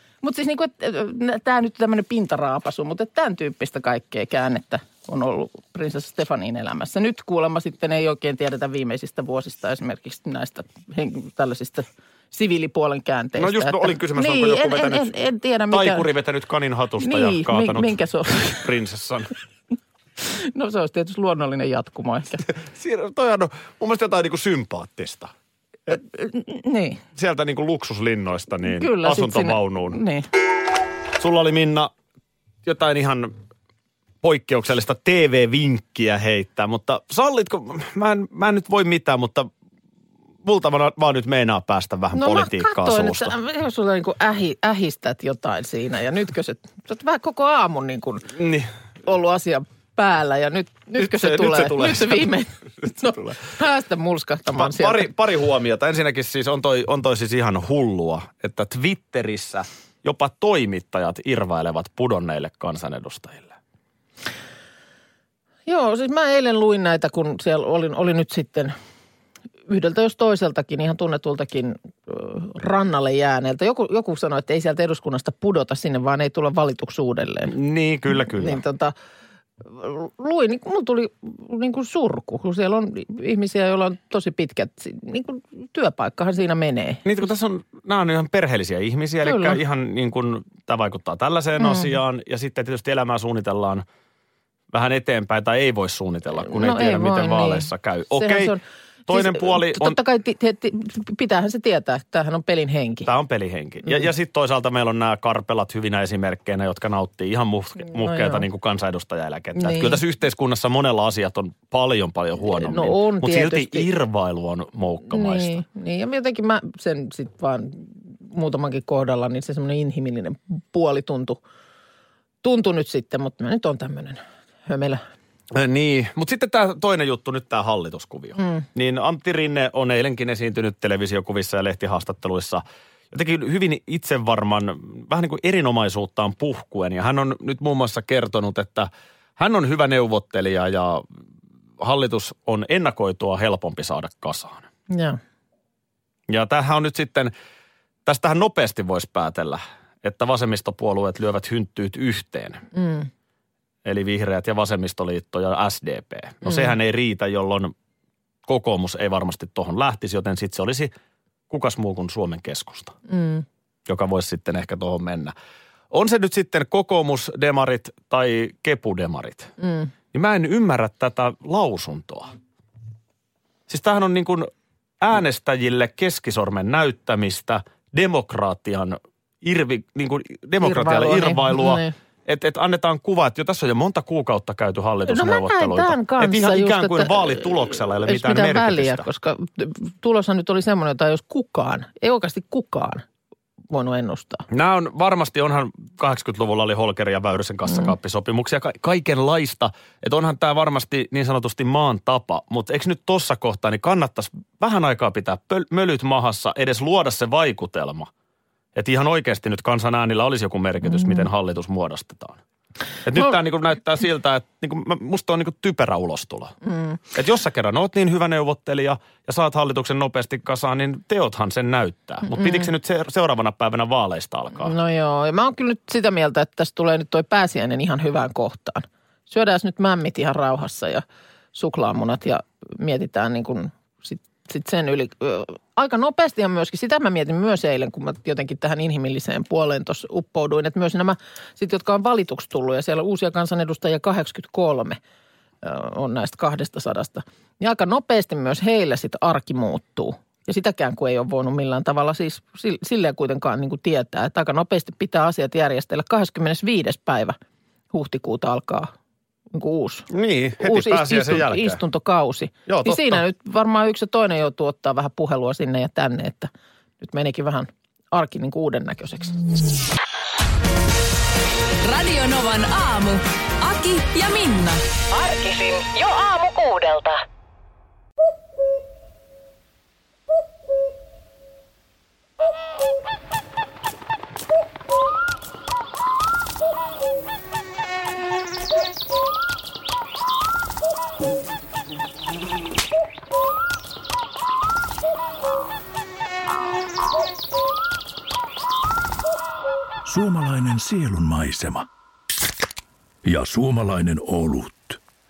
Mutta siis niinku, tämä nyt tämmöinen pintaraapasu, mutta tämän tyyppistä kaikkea käännettä on ollut prinsessa Stefanin elämässä. Nyt kuulemma sitten ei oikein tiedetä viimeisistä vuosista esimerkiksi näistä hen- tällaisista siviilipuolen käänteistä. No just mä että- olin kysymässä, niin, onko joku en, en, vetänyt en, en tiedä mikä... Taikuri vetänyt kanin hatusta ja Niin, kaatanut mi- minkä se on? prinsessan. No se olisi tietysti luonnollinen jatkumo ehkä. Siir- toi on mun mielestä jotain niinku sympaattista. niin, Sieltä niinku luksuslinnoista niin kyllä. sit sinne- asuntovaunuun. Niin. Sulla oli Minna jotain ihan poikkeuksellista TV-vinkkiä heittää, mutta sallitko, mä en, mä en nyt voi mitään, mutta multa vaan, vaan nyt meinaa päästä vähän No politiikkaa mä katsoin, suusta. että jos sulla niin kuin ähi, ähistät jotain siinä ja nytkö se, sä oot vähän koko aamun niin kuin Niin. ollut asia päällä ja nyt, nytkö se, se- nyt tulee? se tulee. Nyt se viimein. nyt se tulee. Päästä mulskahtamaan sieltä. Pari, pari huomiota. Ensinnäkin siis on toi, on toi siis ihan hullua, että Twitterissä jopa toimittajat irvailevat pudonneille kansanedustajille. Joo, siis mä eilen luin näitä, kun siellä oli, oli nyt sitten yhdeltä jos toiseltakin, ihan tunnetultakin ö, rannalle jääneeltä. Joku, joku sanoi, että ei sieltä eduskunnasta pudota sinne, vaan ei tulla valituksi uudelleen. Niin, kyllä, kyllä. Niin tota, luin, niin mulla tuli niin kuin surku, kun siellä on ihmisiä, joilla on tosi pitkät, niin kuin työpaikkahan siinä menee. Niin, kun tässä on, nämä on ihan perheellisiä ihmisiä, Kyllä. eli ihan niin kuin, tämä vaikuttaa tällaiseen mm. asiaan. Ja sitten tietysti elämää suunnitellaan vähän eteenpäin, tai ei voi suunnitella, kun no ei tiedä, ei miten voi, vaaleissa niin. käy. Sehän Okei, se on- toinen siis, puoli on, Totta kai ti- ti- ti- pitäähän se tietää, että tämähän on pelin henki. tämä on pelihenki. Ja, ja sitten toisaalta meillä on nämä karpelat hyvinä esimerkkeinä, jotka nauttii ihan muh- muhkeita No joo. niin kuin kansanedustajaeläkettä. Niin. Niin. Kyllä tässä yhteiskunnassa monella asiat on paljon paljon huonommin. No on Mutta silti tietysti. irvailu on moukkamaista. niin, niin, ja jotenkin mä sen sitten vaan muutamankin kohdalla, niin se semmoinen inhimillinen puoli tuntui, tuntui nyt sitten, mutta mä nyt on tämmöinen hömelä. Ö, Niin, mutta sitten tämä toinen juttu, nyt tämä hallituskuvio. Mm. Niin Antti Rinne on eilenkin esiintynyt televisiokuvissa ja lehtihaastatteluissa jotenkin hyvin itsevarman, vähän niin kuin erinomaisuuttaan puhkuen. Ja hän on nyt muun muassa kertonut, että hän on hyvä neuvottelija ja hallitus on ennakoitua helpompi saada kasaan. Joo. Ja tämähän on nyt sitten, tästähän nopeasti voisi päätellä, että vasemmistopuolueet lyövät hynttyyt yhteen Mm. eli vihreät ja vasemmistoliitto ja SDP. No mm. sehän ei riitä, jolloin kokoomus ei varmasti tuohon lähtisi, joten sitten se olisi kukas muu kuin Suomen keskusta, Mm. joka voisi sitten ehkä tuohon mennä. On se nyt sitten kokoomusdemarit tai kepudemarit, Mm. niin mä en ymmärrä tätä lausuntoa. Siis tämähän on niin kuin äänestäjille keskisormen näyttämistä, demokratian irvi, niin kuin demokratialle Irvailua, irvailua, niin. irvailua Niin. että et annetaan kuva, että jo tässä on jo monta kuukautta käyty No hallitusneuvotteluita. mä näin tämän kanssa et ihan just, ikään kuin että- äh, vaalituloksella ei ole Ei mitään, mitään merkitystä. väliä, koska tuloshan nyt oli semmoinen, jota jos kukaan, ei oikeasti kukaan voinut ennustaa. Nämä on varmasti, onhan 80-luvulla oli Holkerin ja Väyrysen kassakaappisopimuksia, ka- kaikenlaista. Että onhan tämä varmasti niin sanotusti maan tapa, mutta eikö nyt tuossa kohtaa, niin kannattaisi vähän aikaa pitää pöl- mölyt mahassa, edes luoda se vaikutelma. Että ihan oikeasti nyt kansan äänillä olisi joku merkitys, mm. miten hallitus muodostetaan. Et nyt No- tämä niinku näyttää siltä, että niinku, mä- musta on niinku typerä ulostulo. Mm. Että jos sä kerran oot niin hyvä neuvottelija ja saat hallituksen nopeasti kasaan, niin teothan sen näyttää. Mutta pitikö se nyt se- seuraavana päivänä vaaleista alkaa? No joo, ja mä oon kyllä nyt sitä mieltä, että tässä tulee nyt toi pääsiäinen ihan hyvään kohtaan. Syödään nyt mämmit ihan rauhassa ja suklaamunat ja mietitään niin kuin sit sit sen yli. Ö, Aika nopeasti ja myöskin, sitä mä mietin myös eilen, kun mä jotenkin tähän inhimilliseen puoleen tuossa uppouduin, että myös nämä, sit, jotka on valituksi tullut ja siellä on uusia kansanedustajia 83 ö, on näistä 200, niin aika nopeasti myös heillä sitten arki muuttuu. Ja sitäkään kun ei ole voinut millään tavalla siis sil- silleen kuitenkaan niin kuin tietää, että aika nopeasti pitää asiat järjestellä. 25. päivä huhtikuuta alkaa niin kuin uusi Niin, uusi heti pääsiäisen istun, jälkeen. istuntokausi. Joo, niin totta. siinä nyt varmaan yksi ja toinen joutuu ottaa vähän puhelua sinne ja tänne, että nyt menikin vähän arki niin kuin uuden näköiseksi. Radio Novan aamu. Aki ja Minna. Arkisin jo aamu kuudelta. Suomalainen sielunmaisema. Ja suomalainen olut.